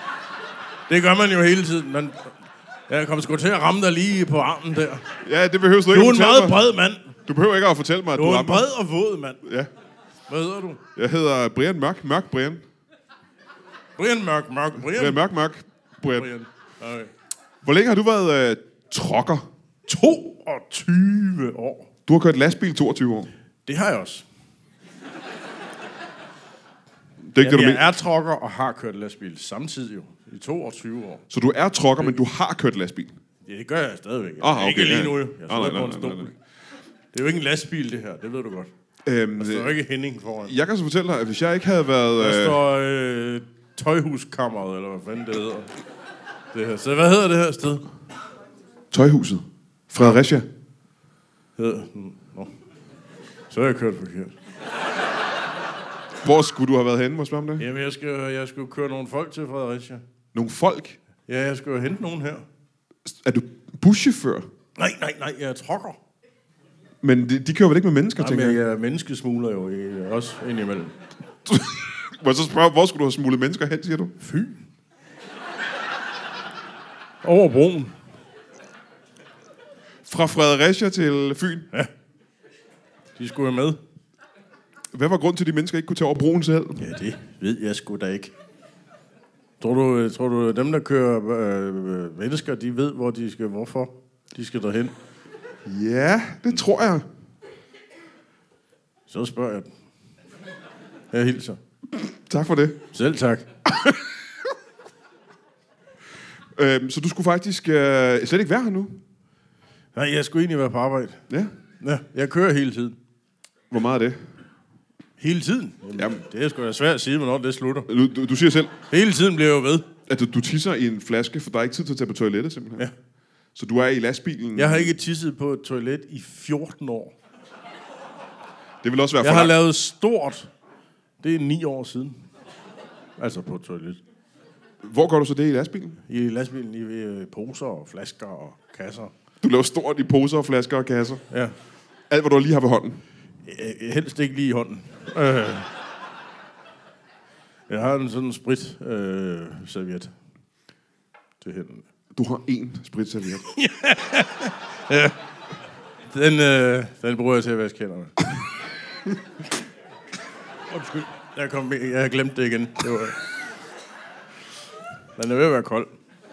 Det gør man jo hele tiden. Man, jeg kom sgu til at ramme dig lige på armen der. Ja, det behøver du ikke Du at er en fortælle mig. meget bred mand. Du behøver ikke at fortælle mig, at Du du, er er en bred og våd mand. Ja. Hvad hedder du? Jeg hedder Brian Mørk. Mørk Brian. Brian Mørk Mørk. Brian Brian Mørk Mørk Brian. Brian. Okay. Hvor længe har du været øh, trokker? 22 år. Du har kørt lastbil i 22 år. Det har jeg også. Det er ikke det, Jamen, du mener. jeg er trokker og har kørt lastbil samtidig jo. I 22 år. Så du er trokker, men du har kørt lastbil. Ja, det gør jeg stadigvæk. Aha, Ah, okay, ikke lige ja. nu jo. Jeg Ah, nej, sidder på nej, en nej, nej, stol. Det er jo ikke en lastbil det her, det ved Altså, du godt. Øhm, Der er jo ikke Henning foran. jeg kan så fortælle dig, at hvis jeg ikke havde været... Der Øh, står øh, tøjhuskammeret, eller hvad fanden det hedder. Det her. Så hvad hedder det her sted? tøjhuset. Fredericia. Hedder... Nå. Så har jeg kørt forkert. Hvor skulle du have været henne, må jeg spørge om det? Jamen, jeg skal, jeg skal jo køre nogle folk til Fredericia. Nogle folk? Ja, jeg skal jo hente nogen her. Er du buschauffør? Nej, nej, nej, jeg er trokker. Men de, de kører vel ikke med mennesker, tænker Jamen, jeg. jeg er menneskesmugler jo ikke? også indimellem. Må jeg så spørge, hvor skulle du have smuglet mennesker hen, siger du? Fyn. Over broen. Fra Fredericia til Fyn. De skulle jo med. Hvad var grunden til, at de mennesker ikke kunne tage over broen selv? Ja, det ved jeg sgu da ikke. Tror du, øh, tror du dem, der kører øh, øh, mennesker, de ved, hvor de skal, hvorfor de skal derhen? Ja, det tror jeg. Så spørger jeg dem. Jeg hilser. Tak for det. Selv tak. Øhm, så du skulle faktisk øh, slet ikke være her nu? Nej, jeg skulle egentlig være på arbejde. Ja. Ja, jeg kører hele tiden. Hvor meget er det? Hele tiden? Jamen, Jamen. Det er sgu da svært at sige, hvornår det slutter. Du, du, du siger selv, Hele tiden bliver jeg jo ved. at du, du tisser i en flaske, for der er ikke tid til at tage på toilettet simpelthen. Ja. Så du er i lastbilen. Jeg har ikke tisset på et toilet i 14 år. Det vil også være Jeg for har langt. lavet stort. Det er ni år siden. Altså på et toilet. Hvor går du så det i lastbilen? I lastbilen i øh, poser og flasker og kasser. Du laver stort i poser og flasker og kasser. Ja. Alt, hvad du lige har ved hånden. Øh, Helst ikke lige i hånden. Øh. Jeg har en sådan sprit øh, serviet til hænderne. Du har én spritserviet. Den, øh, den bruger jeg til at vaske hænderne. Undskyld. Jeg, kom, jeg har glemt det igen. Det var... Den er ved at være kold.